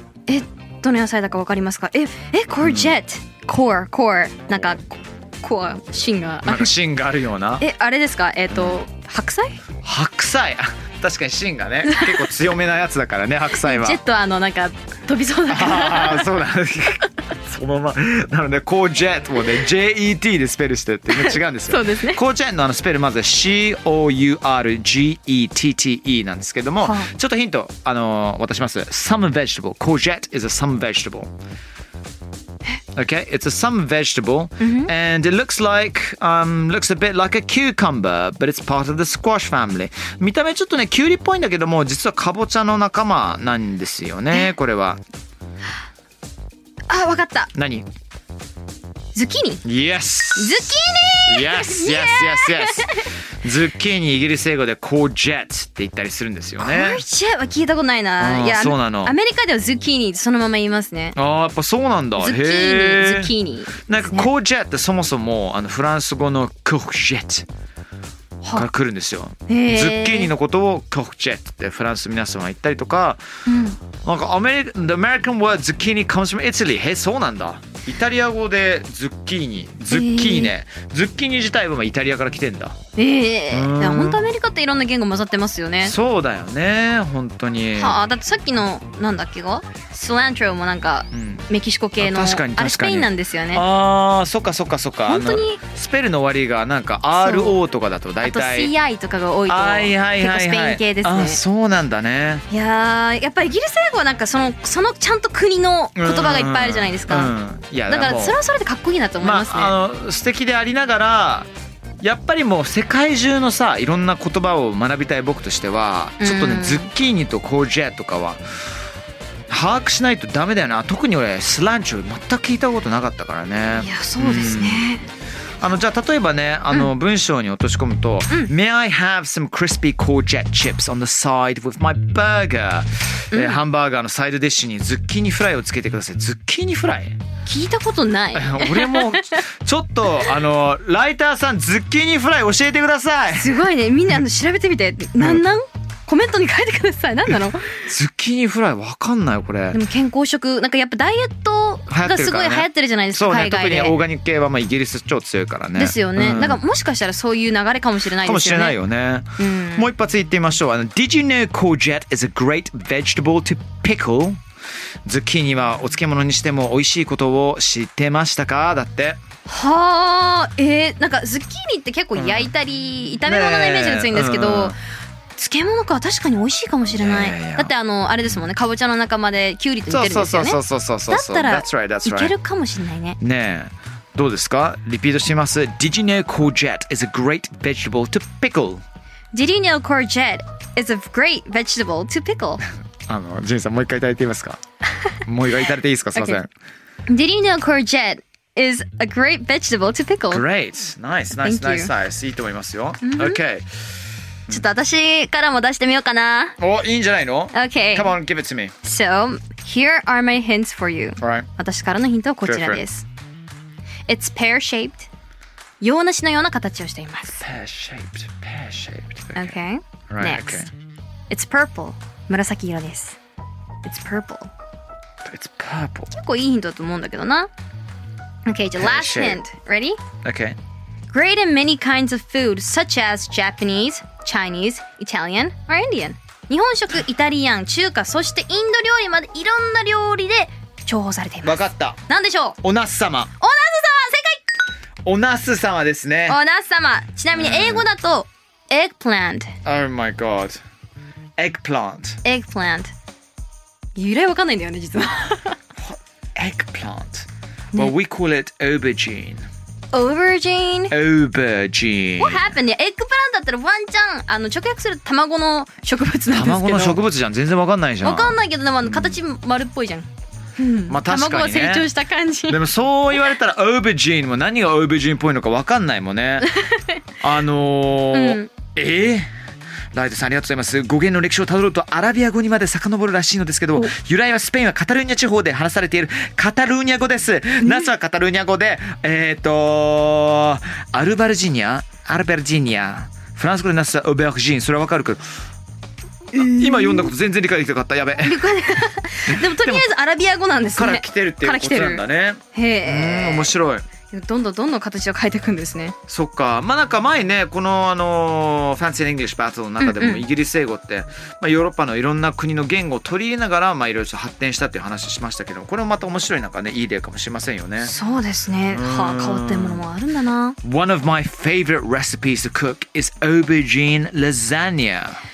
え、どの野菜だかわかりますかえ、え、courgette。core、core。なんか、コア、芯が。なんか芯があるような。え、あれですかえっと、白菜白菜。確かに芯がね結構強めなやつだからね白菜はジェ。ットあの、なんか、飛びそう だから。ああそうなんですそのままなのでコージェットもね JET でスペルしてって、ね、違うんですよそうですねコージェットのあのスペルまず COURGETTE なんですけども、はいちょっとヒントあのー渡します Summer vegetable コージェット is a summer vegetable Okay, it's a summer vegetable, and it looks like um, looks a bit like a cucumber, but it's part of the squash family. 見た目ちょっとねキュウリっぽいんだけども、実はカボチャの仲間なんですよね。これはあ、わかった。何ズッキーニ。 Yes. ズッキーニ Yes, yes, yes, yes. ズッキーニイギリス英語でコージェットって言ったりするんですよね。 courgette は聞いたことないあな。ーいや、そうなのアメリカではズッキーニそのまま言いますね。ああ、やっぱそうなんだ。ズッキーニ、ズへッえ。キーニ。なんかコージェットってそもそもあのフランス語のコージェットから来るんですよ。ズズッキーニのことをコージェットってフランスの皆さんは言ったりとか、なんかアメリカ The American word ズッキーニ comes from Italy へえそうなんだイタリア語でズッキーニズッキーネ、ズッキーニ自体はまあイタリアから来てんだええうんー、本当アメリカっていろんな言語混ざってますよね。そうだよね本当に、はあ、だってさっきのなんだっけがスラントロもなんかうん、メキシコ系のあ確かにあれス確かペにインなんですよね。ああーそっかそっかそっかあの本当にスペルの終わりがなんか RO とかだと大と体 CI とかが多いとはいはい結はい構スペはイいン系であすそね。うなんだねいやーやっぱりイギリス英語はなんかそのそのちゃんと国の言葉がいっぱいあるじゃないですうんか。うんいやだかもうらそれはそれでかっこいいなと思いまますね。ああの素敵でありながらやっぱりもう世界中のさいろんな言葉を学びたい僕としてはちょっとうねんズッキーニとコージェとかは把握しないとダメだよな特に俺スランチョ全く聞いたことなかったからねいやそうですね。あのじゃあ例えばねあの文章に落とし込むと、May I have some crispy courgette chips on the side with my burger、えーハンバーガーのサイドディッシュにズッキーニフライをつけてくださいズッキーニフライ聞いたことない。 俺もちょっとあのライターさんズッキーニフライ教えてくださいすごいねみんなあの調べてみて。なんなん？コメントに書いてください。なんなの？ズッキーニフライわかんないこれでも健康食なんかやっぱダイエットがすごい流行ってるじゃないですかそうね海特外にで。オーガニック系はまあイギリス超強いからねですよね、うんなんかもしかしたらそういう流れかもしれないかもでしすれよね。ないよね、うんもう一発言ってみましょうあの Did you know courgette is a great vegetable to pickle? ズッキーニはお漬物にしても美味しいことを知ってましたかだってはあ、えー、なんかズッキーニって結構焼いたり、炒め物のイメージが強いんですけど、ねえうん漬物か確かに美味しいかもしれない。いやいやいやだってあのあれですもんね、かぼちゃの仲間できゅうりとそう似てるんそうですそようね。そうそうそうそうだったら That's right, that's いけ right るかもしれないね。ねえどうですかリピートします Did you know courgette is a great vegetable to pickle? Did you know courgette is a great vegetable to pickle? あのジェンさんもう一回いただいています かもう一回いただいていいですかすいません、 Okay. Did you know courgette is a great vegetable to pickle? Great! Nice, nice, Oh. Thank nice, you. Mm-hmm. nice いいと思いますよ、Okay ちょっと私からも出してみようかな。お Oh, いいんじゃないの Okay. Come on, give it to me So, here are my hints for you. Alright 私からのヒントはこちらです。It's pear shaped. 洋梨のような形をしています。 pear shaped, pear shaped. Okay. Right, Next. It's purple. 紫色です。It's purple. It's purple. 結構いいヒントだと思うんだけどな。Okay, じゃあ last hint. Pear-shaped. Ready? Okay. Great in many kinds of food, such as Japanese, Chinese, Italian, or Indian. 日本食、イタリアン、中華、そしてインド料理までいろんな料理で重宝されていまわす。かった。なんでしょうおなす様。おなす様正解おなす様ですね。おナス様ちなみに英語だと eggplant Oh my god. Eggplant. eggplant 由来わかんないんだよね実は Eggplant. Well, we call it aubergine. aubergine Aubergine. what happened いやエッグプラントだったらワンチャンあの直訳すると卵の植物なんですけど卵の植物じゃん。全然わかんないじゃん。わかんないけどでもあの形丸っぽいじゃんまあ確卵かがに成ね長した感 じでもそう言われたらオーベジーンも何がオーベジーンっぽいのかわかんないもん ねあのーうんえーライトさんありがとうございます語源の歴史をたどるとアラビア語にまで遡るらしいのですけど由来はスペインはカタルーニャ地方で話されているカタルーニャ語です、ナスはカタルーニャ語でえっ、とアルバルジニアアルバルジニアフランス語でナスはオベアフジーンそれはわかるけど、今読んだこと全然理解できなかったやべでもとりあえずアラビア語なんですかねら来てるっていうからこ来とてるなんだねうんへ面白いえどんどんどんどん形を変えていくんですねそっかまあなんか前ねこのあのファンシー・イングリッシュ・バトルの中でうんもうんイギリス英語って、まあ、ヨーロッパのいろんな国の言語を取り入れながらまあいろいろと発展したっていう話しましたけどこれもまた面白いなんかねいい例かもしれませんよね。そうですねはあ変わってるものもあるんだな One of my favorite recipes to cook is aubergine lasagna.